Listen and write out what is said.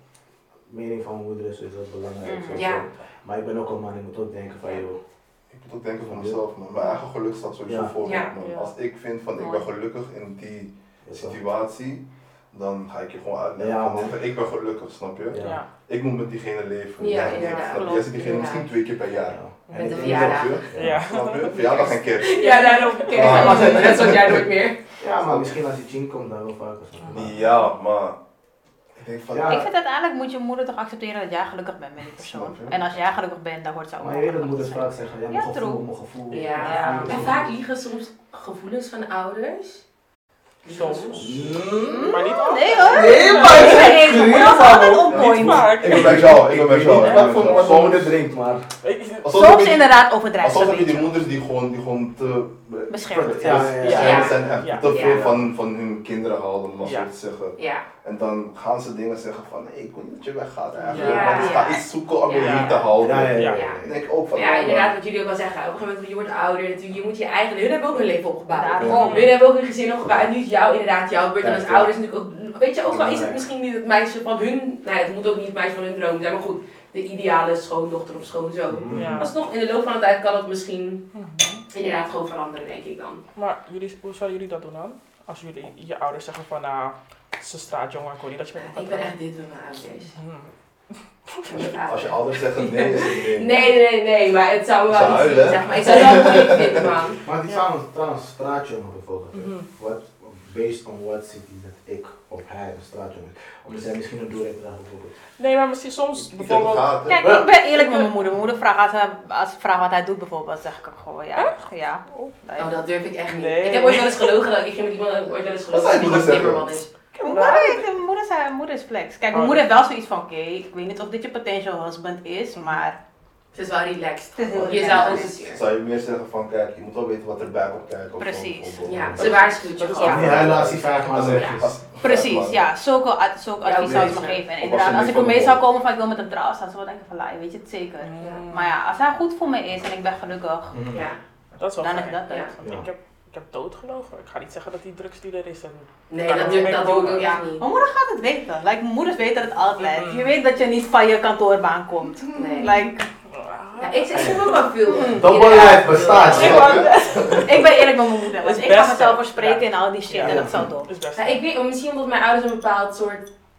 mening van moeder is sowieso belangrijk. Mhm. sowieso. Ja. Maar ik ben ook een man, ik moet ook denken van, joh, Ik moet ook denken van mezelf, man. Mijn eigen geluk staat sowieso Ja. voor me, Ja. man. Ja. Als ik vind van ik Mooi. ben gelukkig in die is dat- situatie, dan ga ik je gewoon uitleggen Ja, van man. dit- ik ben gelukkig, snap je? Ja. Ja. Ik moet met diegene Ja, leven. jij niet, ja, snap je? klopt, Jij ziet diegene ja. misschien twee keer per jaar. Ja. nou, Met ik de denk dat- verjaardag. Ja. Snap je? Verjaardag en kerst. ja, daarom, oké, Ah. dat was het, net zoals jij nooit meer. Ja, maar misschien als je tien komt, dan wel vaker. zo. Ja, maar ik denk van Ja. Ik vind uiteindelijk moet je moeder toch accepteren dat jij gelukkig bent met die persoon. Snap je? En als jij gelukkig bent, dan hoort ze ook Maar je weet dat gelukkig moeders zijn. vaak zeggen, ja, Ja, mijn gevoel, true. mijn gevoel. Ja. mijn gevoel. En vaak liegen soms gevoelens van ouders. Dus- Soms. Mm. Maar niet altijd. Nee hoor! Nee, maar Ik ben deze moeder was altijd on Niet point. vaak. Ik ben bij jou, ik ben bij jou. ik ben Wat bij voor jou. wat voor Soms- moeder drinkt, maar. Ik- soms heb Soms je die- inderdaad overdrijft Soms ze een heb je die beetje. moeders die gewoon, die gewoon te be- Beschermd. Ja, ja, ja. beschermd zijn en Ja. te veel Ja. van, van hun kinderen houden, om dat Ja. zo te zeggen. Ja, En dan gaan ze dingen zeggen van, hey, ik wil niet dat je weggaat eigenlijk, Ja. want ik ga Ja. iets zoeken om je Ja. hier te houden. Ja, ja, ja. Ja. En ik denk ook van, ja, oh, inderdaad, wat jullie ook al zeggen. Op een gegeven moment, je wordt ouder, natuurlijk, je moet je eigen... Hun hebben ook hun leven opgebouwd. Daarom. Hun hebben ook hun gezin opgebouwd. En nu is jou inderdaad jouw beurt. En als Ja, ja. ouders natuurlijk ook... Weet je, ook al is het Belangrijk. misschien niet het meisje van hun... Nou, het moet ook niet het meisje van hun droom zijn. Maar goed, de ideale schoondochter of schoonzoon. Ja. Alsnog, in de loop van de tijd kan het misschien inderdaad gewoon veranderen, denk ik dan. Maar jullie, hoe zouden jullie dat doen dan? Als jullie je ouders zeggen van, nou, ze straatjongen, ik wil niet dat je met hem gaat Ik ben trouwen. echt dit met mijn ouders. Hmm. Als je ouders zeggen nee, is het nee. Nee, nee, nee, nee, maar het zou wel Zou iets huilen? zijn, zeg maar. Ik zou het wel moeilijk vinden, man. Maar die staan trouwens straatjongen bijvoorbeeld. hè. Mhm. Wat, based on what city dat ik of hij een straatjongen is. Omdat zij misschien een doel heeft daar bijvoorbeeld. Nee, maar misschien soms Ik heb het bijvoorbeeld... gehad, hè. Kijk, ik ben eerlijk met mijn moeder. Mijn moeder vraagt als, hij- als ze vraagt wat hij doet bijvoorbeeld, dan zeg ik ook gewoon ja. Ja. Oh, dat durf ik echt niet. Nee. Ik heb ooit wel eens gelogen dat ik ging met iemand ooit wel eens Dat gelogen zou dat je iemand moeten zeggen. timmerman is. Mijn moeder, heeft- mijn moeder, zei, mijn moeder is flex. Kijk, mijn Oh. moeder heeft wel zoiets van, oké, ik weet niet of dit je potential husband is, maar... Het is Dus wel relaxed. Het is heel Je relaxed. zou ons eens Zou je meer zeggen van, kijk, je moet wel weten wat erbij komt kijken. of zo, Precies. bijvoorbeeld. Ja, ze waarschuwt je Dat is gewoon. Ja, ja laat die vraag maar Als- weg. Ja. als- Precies, ja. Zulke, ad- zulke Ja, advies zou ik oké. me geven. En Of inderdaad, als als je ik ermee niet zou van- komen van, ik wil met hem trouwen, zou ze wel denken van, la, je weet je het zeker. Hmm. Maar ja, als hij goed voor me is en ik ben gelukkig, Mm. Mhm. Ja. Dat is wel dan is fijn. dat het. Want Ja. Ik, heb, ik heb doodgelogen. Ik ga niet zeggen dat die drugsdealer is. En... Nee, Ja, dat, dat doe- ben ik dat doe ik ook. ook echt niet. Mijn moeder gaat het weten. Like, mijn moeders weten het altijd. Mm. Mhm. Je weet dat je niet van je kantoorbaan komt. Nee. Like, Ja, ik, ik heb ook wel veel. Double life bestaat. ik, Ja. wou- ik ben eerlijk met mijn moeder. want Het ik ga beste. mezelf verspreken en al die shit Ja. en dat zou dom. is best. Ja, ik weet, misschien omdat mijn ouders een bepaald soort.